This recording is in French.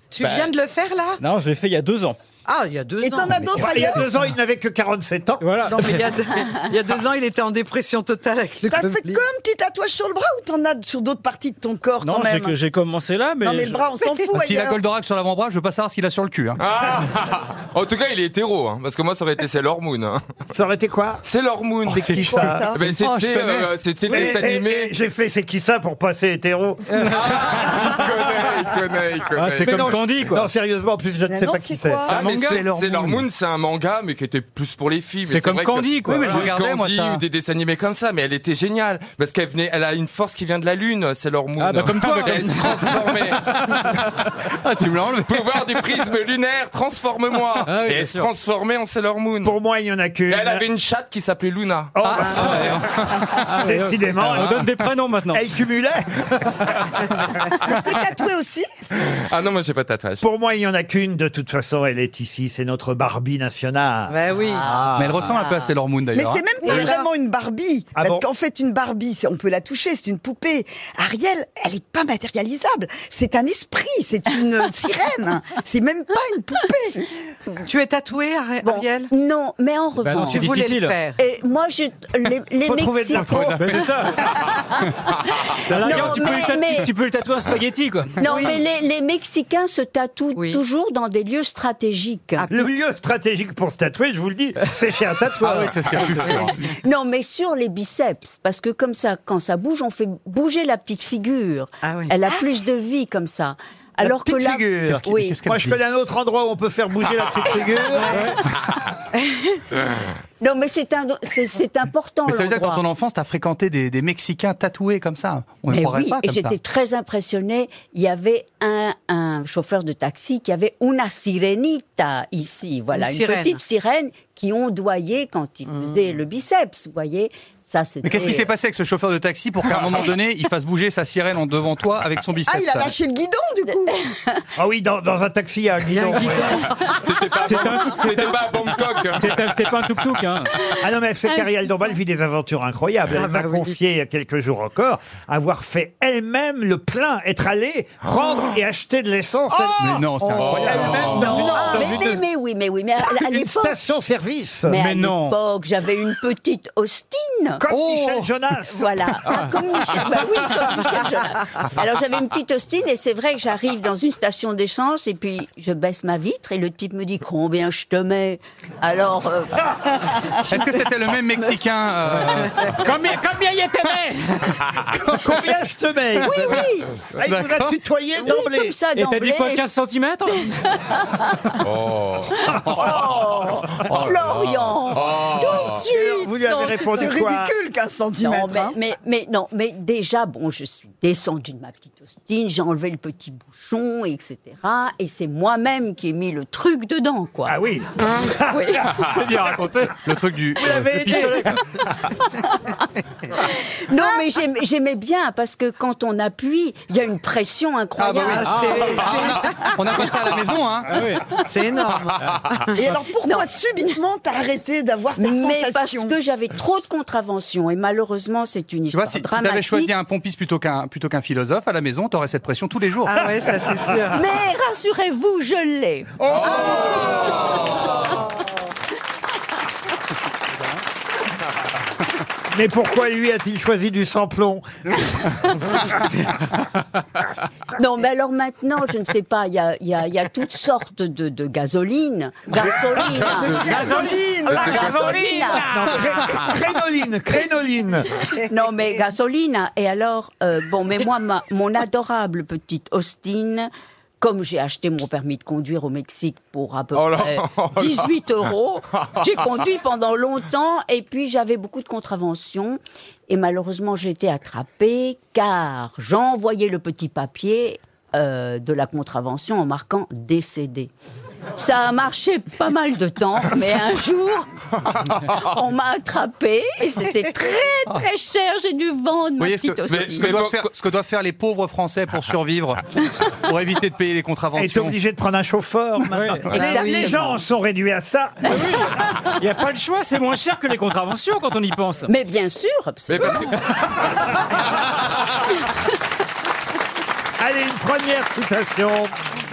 Tu Bah. viens de le faire là Non, je l'ai fait il y a deux ans. Ah, il y a deux ans. Et t'en as d'autres Il y a deux ans, il n'avait que 47 ans. Voilà. Non, mais il y, a deux, il y a deux ans, il était en dépression totale avec le T'as fait Covid. comme petit tatouage sur le bras ou t'en as sur d'autres parties de ton corps Non, quand j'ai même que- j'ai commencé là, mais. Non mais je- le bras on s'en fout. Ah, S'il a ailleurs. Goldorak sur l'avant-bras, je veux pas savoir s'il a sur le cul. hein. Ah. En tout cas, il est hétéro, hein, parce que moi, ça aurait été Sailor Moon. hein. Ça aurait été quoi Sailor Moon. c'est qui chaud. ça ça Eh ben, C'était Oh, je connais. euh, c'était Mais, des eh, animés. eh, J'ai fait c'est qui ça pour passer hétéro Il connaît, il connaît, il connaît. Ah, c'est Mais comme non, Candy, quoi. Non, sérieusement, en plus, je ne Mais sais non, pas qui c'est c'est. quoi Ah, mais manga, c'est- Sailor Sailor Moon. Moon, c'est un manga, mais qui était plus pour les filles. Mais C'est comme vrai que- Candy, quoi. Ouais, Mais je oui, regardais, moi, Candy ça. ou des dessins animés comme ça, mais elle était géniale. Parce qu'elle venait, elle a une force qui vient de la Lune, Sailor Moon. Ah, bah, comme toi. Elle se transformait. Ah, tu me l'as enlevé. Pouvoir du prisme lunaire, transforme-moi. oui, Et bien elle se sûr. transformait en Sailor Moon. Pour moi, il n'y en a qu'une. Et elle avait une Ah, chatte qui s'appelait Luna. Oh, bah, Ah, décidément, On donne des prénoms maintenant. oh, elle cumulait. T'es tatoué aussi Ah non, moi, j'ai pas de tatouage. Pour moi, il n'y en a qu'une. De toute façon, elle est ici. C'est notre Barbie nationale. Bah oui. Ah. Ah. Mais elle ressemble un peu à Sailor Moon Ah, Mais d'ailleurs. c'est hein. même pas vraiment une Barbie. Ah parce bon qu'en fait, une Barbie, c'est- on peut la toucher, c'est une poupée. Ariel, elle est pas matérialisable. C'est un esprit, c'est une sirène. C'est même pas une poupée. Tu es tatoué, Ari- Bon, Ariel Non, mais en Bah non, revanche, c'est Tu voulais difficile. le faire. et moi, je, les, les Faut trouver de la Mexicains. peau. Bah, c'est ça. Ah, T'as la Non, gueule, tu, peux mais- le tatouer- mais- tu peux le tatouer en spaghetti, quoi. Non, mais les, les Mexicains se tatouent Oui. Ah, toujours dans des lieux stratégiques. Le lieu stratégique pour se tatouer, je vous le dis, c'est chez un tatoueur. Ah oui, c'est ce qu'elle a pu faire. Non, mais sur les biceps, parce que comme ça, quand ça bouge, on fait bouger la petite figure. Ah oui. Elle a plus de vie comme ça. Alors petite que là, figure. Qu'est-ce qu'il- oui. qu'est-ce qu'elle moi, je dit connais un autre endroit où on peut faire bouger la petite figure. Non, mais c'est un, c'est, c'est important. Mais ça veut dire que dans l'endroit. ton enfance, t'as fréquenté des, des Mexicains tatoués comme ça. On ne Mais croirait oui, pas et comme ça. j'étais très impressionnée. Il y avait un, un chauffeur de taxi qui avait una sirenita ici, voilà, Une une, sirène. petite sirène qui ondoyait quand il faisait le biceps, vous voyez. Ça, c'était. Mais qu'est-ce qui s'est passé avec ce chauffeur de taxi pour qu'à un moment donné, il fasse bouger sa sirène en devant toi avec son biceps Ah, il a lâché le guidon du coup. Ah oui, dans, dans un taxi, il y a un guidon. C'était pas à Bangkok. hein. C'est un- c'est pas un tuk-tuk, hein. Ah non, mais FC Carriel Dombal vit des aventures incroyables. Elle Ah m'a bah oui. confié il y a quelques jours encore avoir fait elle-même le plein, être allée prendre Ah. et acheter de l'essence. Oh. Mais non, c'est incroyable. elle-même dans une, Oh Ah, dans mais, une- mais- mais oui, mais oui, mais à, à une l'époque. station-service. Mais, à Mais non. l'époque, j'avais une petite Austin. Oh. Comme Michel Jonas. Voilà, Ah, comme Michel, bah oui, comme Michel Jonas. Alors j'avais une petite Austin et c'est vrai que j'arrive dans une station d'essence et puis je baisse ma vitre et le type me dit combien je te mets Alors, euh, Est-ce que c'était le même Mexicain euh, Combien, combien y était Combien je te mets oui, oui, Ah, Il vous a tutoyé oui, d'emblée. comme ça Et t'as d'emblée. dit quoi, 15 cm Oh. Oh, Oh Florian, tout de suite. Vous lui avez non, répondu C'est quoi ridicule, 15 cm. Non, mais, mais, mais non, mais déjà, bon, je suis descendue de ma petite Austin, j'ai enlevé le petit bouchon, etc. Et c'est moi-même qui ai mis le truc dedans, quoi. Ah oui, Oui. C'est bien raconté. Le truc du. vous l'avez aidé. Non, mais j'aime- j'aimais bien parce que quand on appuie, il y a une pression Ah bah oui. incroyable. Ah, on, a, on a passé à la maison, hein. Ah C'est énorme. Et alors pourquoi subitement t'as arrêté d'avoir cette ah, Mais parce sensation que j'avais trop de contraventions et malheureusement, c'est une Tu vois, histoire si, si dramatique. t'avais choisi un pompiste plutôt qu'un plutôt qu'un philosophe à la maison, t'aurais cette pression tous les jours. Ah ouais, ça c'est sûr. Mais rassurez-vous, je l'ai. Oh Mais pourquoi lui a-t-il choisi du samplon Non, mais alors maintenant, je ne sais pas, il y a, il y a- il y a toutes sortes de, de gasolines. Gasoline. Ah, Gasoline Ah, La gasoline Non, cré- crénoline, crénoline. Non, mais gasoline. Et alors, euh, bon, mais moi, ma- mon adorable petite Austin, comme j'ai acheté mon permis de conduire au Mexique pour à peu Oh là, près oh là. 18 euros, j'ai conduit pendant longtemps et puis j'avais beaucoup de contraventions. Et malheureusement, j'ai été attrapée car j'envoyais le petit papier euh, de la contravention en marquant décédé. Ça a marché pas mal de temps, mais un jour, on m'a attrapé et c'était très très cher. J'ai dû vendre Vous ma voyez ce petite que, hostie. ce, que doivent faire, ce que doivent faire les pauvres Français pour survivre, pour éviter de payer les Elle est contraventions. obligée de prendre un chauffeur maintenant. Exactement. Ah Les gens en sont réduits à ça. Ah Il n'y a pas le choix, c'est moins cher que les contraventions quand on y pense. Mais bien sûr, Mais absolument. parce que- Allez, une première citation.